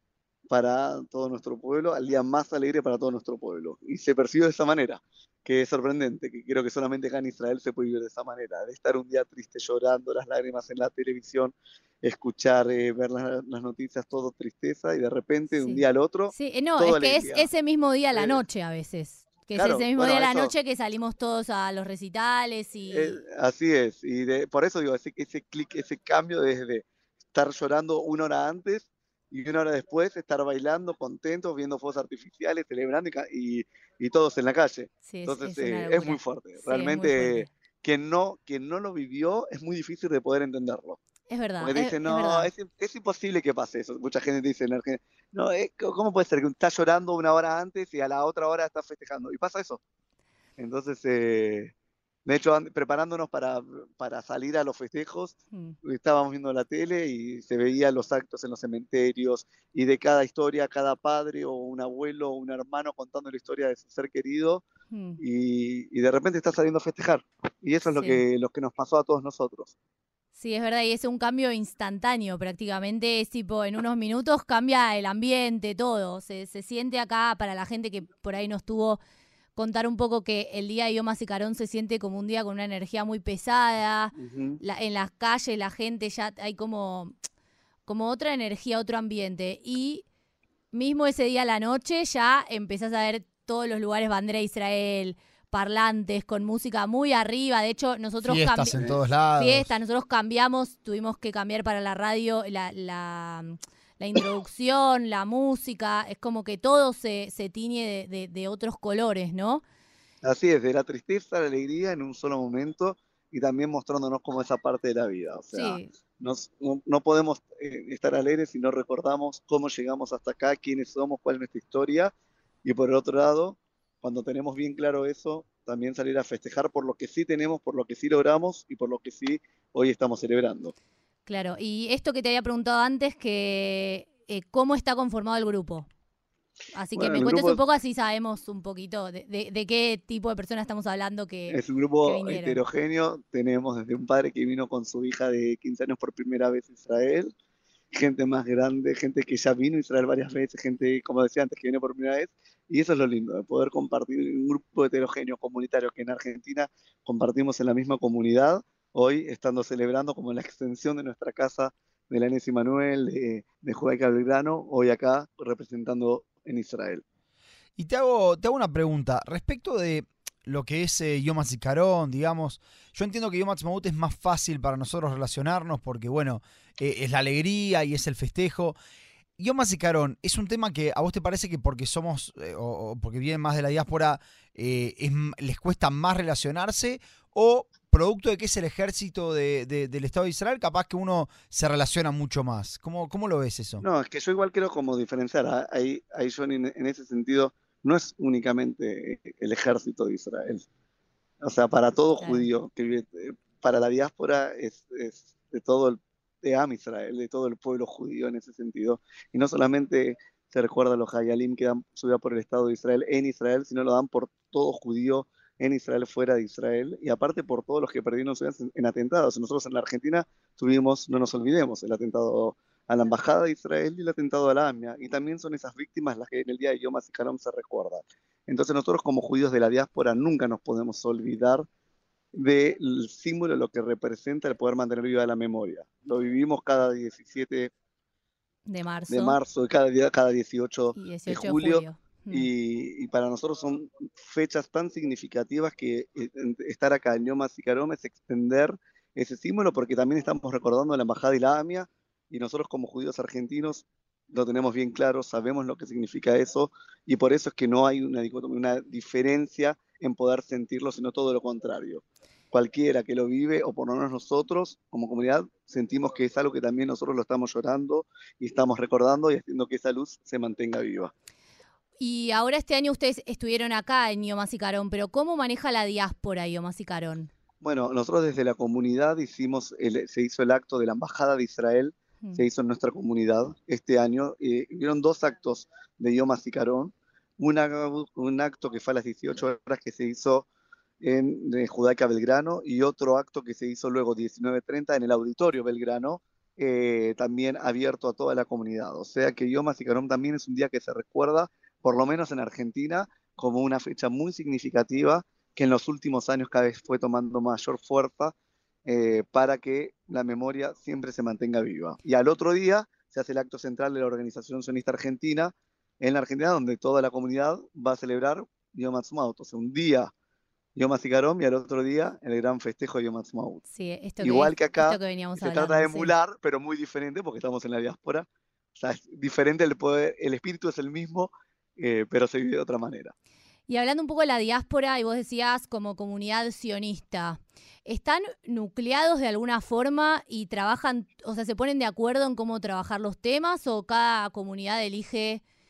para todo nuestro pueblo, al día más alegre para todo nuestro pueblo. Y se percibe de esa manera, que es sorprendente, que creo que solamente acá en Israel se puede vivir de esa manera, de estar un día triste llorando, las lágrimas en la televisión, escuchar, eh, ver las, noticias, todo tristeza, y de repente de un día al otro. Sí, eh, no, es que es ese mismo día a la eh, noche a veces. Que es ese mismo día a la noche que salimos todos a los recitales y... así es, y de, por eso digo, ese, ese clic, ese cambio desde estar llorando una hora antes y una hora después estar bailando, contentos, viendo fuegos artificiales, celebrando y, y, todos en la calle. Entonces es, eh, muy fuerte. Realmente Quien, no, quien no lo vivió es muy difícil de poder entenderlo. Es verdad. Porque dicen, no, es, imposible que pase eso. Mucha gente dice en Argentina, no, ¿cómo puede ser que está llorando una hora antes y a la otra hora está festejando? Y pasa eso. Entonces, eh, de hecho, preparándonos para, para salir a los festejos, mm. estábamos viendo la tele y se veían los actos en los cementerios y de cada historia, cada padre o un abuelo o un hermano contando la historia de su ser querido mm. y, de repente está saliendo a festejar. Y eso es lo, que, lo que nos pasó a todos nosotros. Sí, es verdad, y es un cambio instantáneo prácticamente, es tipo, en unos minutos cambia el ambiente, todo, se, se siente acá para la gente que por ahí no estuvo contar un poco que el día de Yom Carón se siente como un día con una energía muy pesada. en las calles la gente ya hay como como otra energía, otro ambiente. Y mismo ese día a la noche ya empezás a ver todos los lugares bandera de Israel, parlantes con música muy arriba. De hecho, nosotros Fiestas en todos lados. fiestas, nosotros cambiamos, tuvimos que cambiar para la radio la, la, la introducción, la música. Es como que todo se, se tiñe de, de- de otros colores, ¿no? Así es, de la tristeza a la alegría en un solo momento y también mostrándonos como esa parte de la vida. O sea, Sí, nos- no, no podemos eh, estar alegres si no recordamos cómo llegamos hasta acá, quiénes somos, cuál es nuestra historia. Y por el otro lado, cuando tenemos bien claro eso, también salir a festejar por lo que sí tenemos, por lo que sí logramos y por lo que sí hoy estamos celebrando. Claro. Y esto que te había preguntado antes, que eh, cómo está conformado el grupo. Así que me cuentes grupo un poco, así sabemos un poquito de, de- de qué tipo de personas estamos hablando que... Es un grupo heterogéneo. Tenemos desde un padre que vino con su hija de 15 años por primera vez a Israel, gente más grande, gente que ya vino a Israel varias veces, gente, como decía antes, que viene por primera vez. Y eso es lo lindo, de poder compartir un grupo heterogéneo comunitario que en Argentina compartimos en la misma comunidad, hoy estando celebrando como la extensión de nuestra casa de la Enes Manuel, de, de Judaica Belgrano, hoy acá representando en Israel. Y te hago, te hago una pregunta. Respecto de lo que es eh, Yom HaZikaron, digamos, yo entiendo que Yom HaTzmaut es más fácil para nosotros relacionarnos porque, bueno, eh, es la alegría y es el festejo. Yom HaZikaron, ¿es un tema que a vos te parece que porque somos, eh, o, porque vienen más de la diáspora, eh, les cuesta más relacionarse? ¿O producto de que es el ejército de- de- del Estado de Israel, capaz que uno se relaciona mucho más? ¿Cómo, cómo lo ves eso? No, es que yo igual quiero como diferenciar. ah, Ahí, ahí yo en, en ese sentido no es únicamente el ejército de Israel. O sea, para todo Claro. judío que vive, eh, para la diáspora es, es de todo el de Am Israel, de todo el pueblo judío en ese sentido. Y no solamente se recuerda a los Hayalim que dan su vida por el Estado de Israel en Israel, sino lo dan por todo judío en Israel, fuera de Israel, y aparte por todos los que perdieron su vida en, en atentados. Nosotros en la Argentina tuvimos, no nos olvidemos, el atentado a la Embajada de Israel y el atentado a la AMIA, y también son esas víctimas las que en el día de Yom HaZikaron se recuerdan. Entonces nosotros como judíos de la diáspora nunca nos podemos olvidar del símbolo, lo que representa el poder mantener viva la memoria. Lo vivimos cada 17 de marzo, de marzo, cada día, cada 18 y 18 de julio, julio. Y, para nosotros son fechas tan significativas que eh, estar acá en Yom es extender ese símbolo porque también estamos recordando la Embajada y la AMIA y nosotros como judíos argentinos lo tenemos bien claro, sabemos lo que significa eso y por eso es que no hay una, una diferencia en poder sentirlo, sino todo lo contrario. Cualquiera que lo vive, o por lo menos nosotros como comunidad, sentimos que es algo que también nosotros lo estamos llorando y estamos recordando y haciendo que esa luz se mantenga viva. Y ahora este año ustedes estuvieron acá en Yom HaZikaron, pero ¿cómo maneja la diáspora Yom HaZikaron? Bueno, nosotros desde la comunidad hicimos, el- se hizo el acto de la Embajada de Israel, Mm. se hizo en nuestra comunidad este año. Eh, hubieron dos actos de Yom HaZikaron. Una- un acto que fue a las 18 horas que se hizo en eh, Judaica Belgrano y otro acto que se hizo luego 19.30 en el Auditorio Belgrano, eh, también abierto a toda la comunidad. O sea que Yom HaZikaron también es un día que se recuerda, por lo menos en Argentina, como una fecha muy significativa que en los últimos años cada vez fue tomando mayor fuerza eh, para que la memoria siempre se mantenga viva. Y al otro día se hace el acto central de la Organización Sionista Argentina en la Argentina, donde toda la comunidad va a celebrar Yom Ha'atzmaut, o sea, un día Yom HaZikaron y al otro día el gran festejo de Yom Ha'atzmaut. Sí, esto que, Igual que acá, esto que Se hablando. trata de sí. emular, pero muy diferente porque estamos en la diáspora. O sea, es diferente el poder, el espíritu es el mismo, eh, pero se vive de otra manera. Y hablando un poco de la diáspora, y vos decías como comunidad sionista, ¿están nucleados de alguna forma y trabajan, o sea, se ponen de acuerdo en cómo trabajar los temas o cada comunidad elige,